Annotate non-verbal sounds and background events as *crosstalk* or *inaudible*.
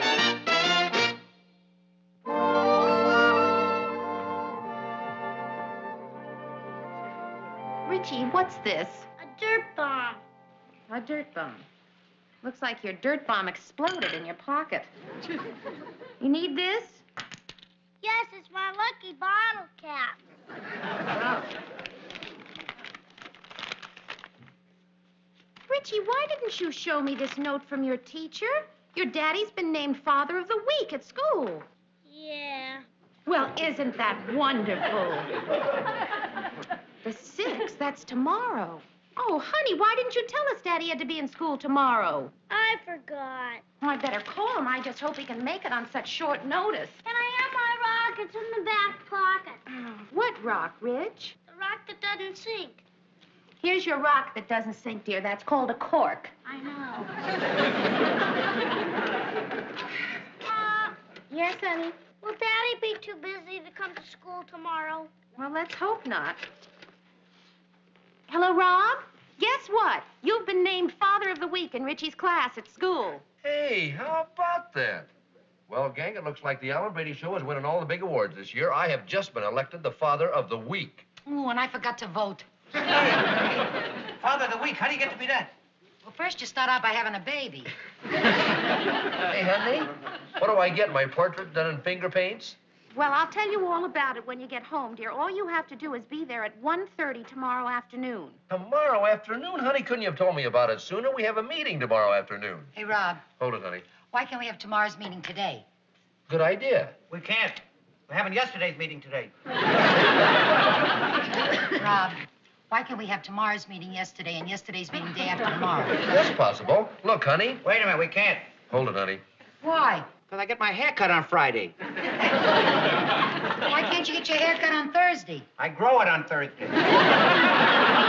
Richie, what's this? A dirt bomb. A dirt bomb. Looks like your dirt bomb exploded in your pocket. *laughs* You need this? Yes, it's my lucky bottle cap. Richie, why didn't you show me this note from your teacher? Your daddy's been named Father of the Week at school. Yeah. Well, isn't that wonderful? *laughs* the 6th, that's tomorrow. Oh, honey, why didn't you tell us Daddy had to be in school tomorrow? I forgot. Oh, I better call him. I just hope he can make it on such short notice. Can I have my rock? It's in the back pocket. *sighs* What rock, Rich? The rock that doesn't sink. Here's your rock that doesn't sink, dear. That's called a cork. I know. *laughs* uh, Yes, honey? will Daddy be too busy to come to school tomorrow? Well, let's hope not. Hello, Rob? Guess what? You've been named Father of the Week in Richie's class at school. Hey, how about that? Well, gang, it looks like the Alan Brady Show is winning all the big awards this year. I have just been elected the Father of the Week. Ooh, and I forgot to vote. *laughs* Father of the week, how do you get to be that? Well, first you start out by having a baby. *laughs* Hey, honey, what do I get? My portrait done in finger paints? Well, I'll tell you all about it when you get home, dear. All you have to do is be there at 1.30 tomorrow afternoon. Tomorrow afternoon, honey. Couldn't you have told me about it sooner? We have a meeting tomorrow afternoon. Hey, Rob, Hold it, honey. why can't we have tomorrow's meeting today? Good idea. We can't. We're having yesterday's meeting today. *coughs* Rob, why can't we have tomorrow's meeting yesterday and yesterday's meeting day after tomorrow? That's possible. Look, honey. Wait a minute, we can't. Hold it, honey. Why? Because I get my hair cut on Friday. *laughs* Why can't you get your hair cut on Thursday? I grow it on Thursday.